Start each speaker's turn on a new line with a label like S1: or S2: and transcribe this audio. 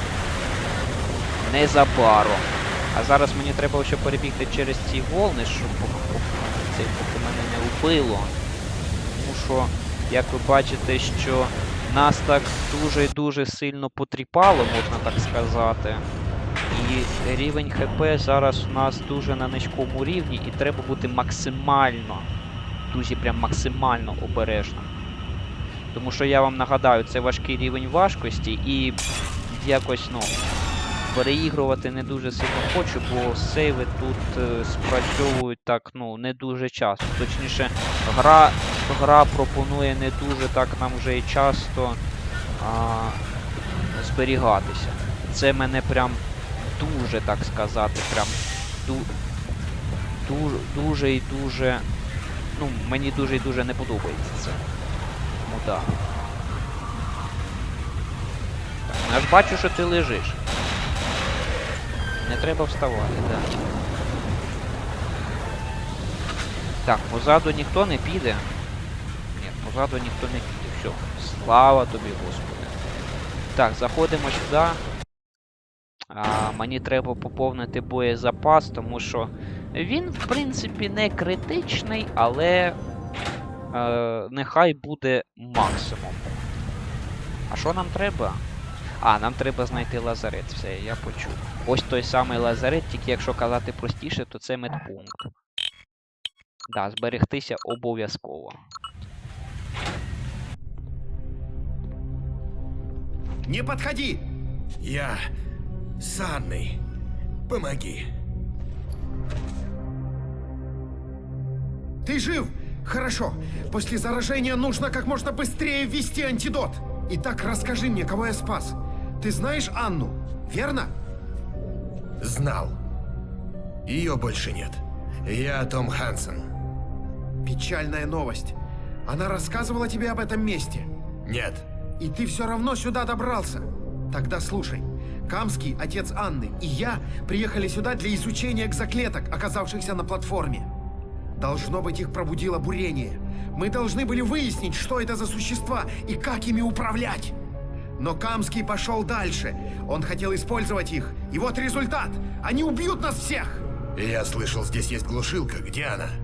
S1: незабаром. А зараз мені треба ще перебігти через ці волни, щоб це поки мене не вбило. Тому що, як ви бачите, що нас так дуже дуже сильно потріпало, можна так сказати. І рівень ХП зараз у нас дуже на низькому рівні, і треба бути максимально, дуже прям максимально обережним. Тому що я вам нагадаю, це важкий рівень важкості і якось, ну, переігрувати не дуже сильно хочу, бо сейви тут е, спрацьовують так, ну, не дуже часто. Точніше, гра, гра пропонує не дуже так нам вже і часто а, зберігатися. Це мене прям дуже, так сказати, прям ду, ду, дуже і дуже. Ну, мені дуже і дуже не подобається це. Ну так. Так, я ж бачу, що ти лежиш. Не треба вставати, так. Так, позаду ніхто не піде. Позаду ніхто не піде. Все. Слава тобі, Господи. Так, заходимо сюди. А, мені треба поповнити боєзапас, тому що він, в принципі, не критичний, але е, нехай буде максимум. А що нам треба? А, нам треба знайти лазарет. Все, я почув. Ось той самий лазарет, тільки якщо казати простіше, то це медпункт. Да, зберегтися обов'язково.
S2: Не подходи!
S3: Я с Анной. Помоги.
S2: Ты жив? Хорошо. После заражения нужно как можно быстрее ввести антидот. Итак, расскажи мне, кого я спас. Ты знаешь Анну, верно?
S3: Знал. Ее больше нет. Я Том Хансен.
S2: Печальная новость. Она рассказывала тебе об этом месте.
S3: Нет.
S2: И ты все равно сюда добрался. Тогда слушай. Камский, отец Анны, и я приехали сюда для изучения экзоклеток, оказавшихся на платформе. Должно быть, их пробудило бурение. Мы должны были выяснить, что это за существа и как ими управлять. Но Камский пошел дальше. Он хотел использовать их. И вот результат. Они убьют нас всех.
S3: Я слышал, здесь есть глушилка. Где она?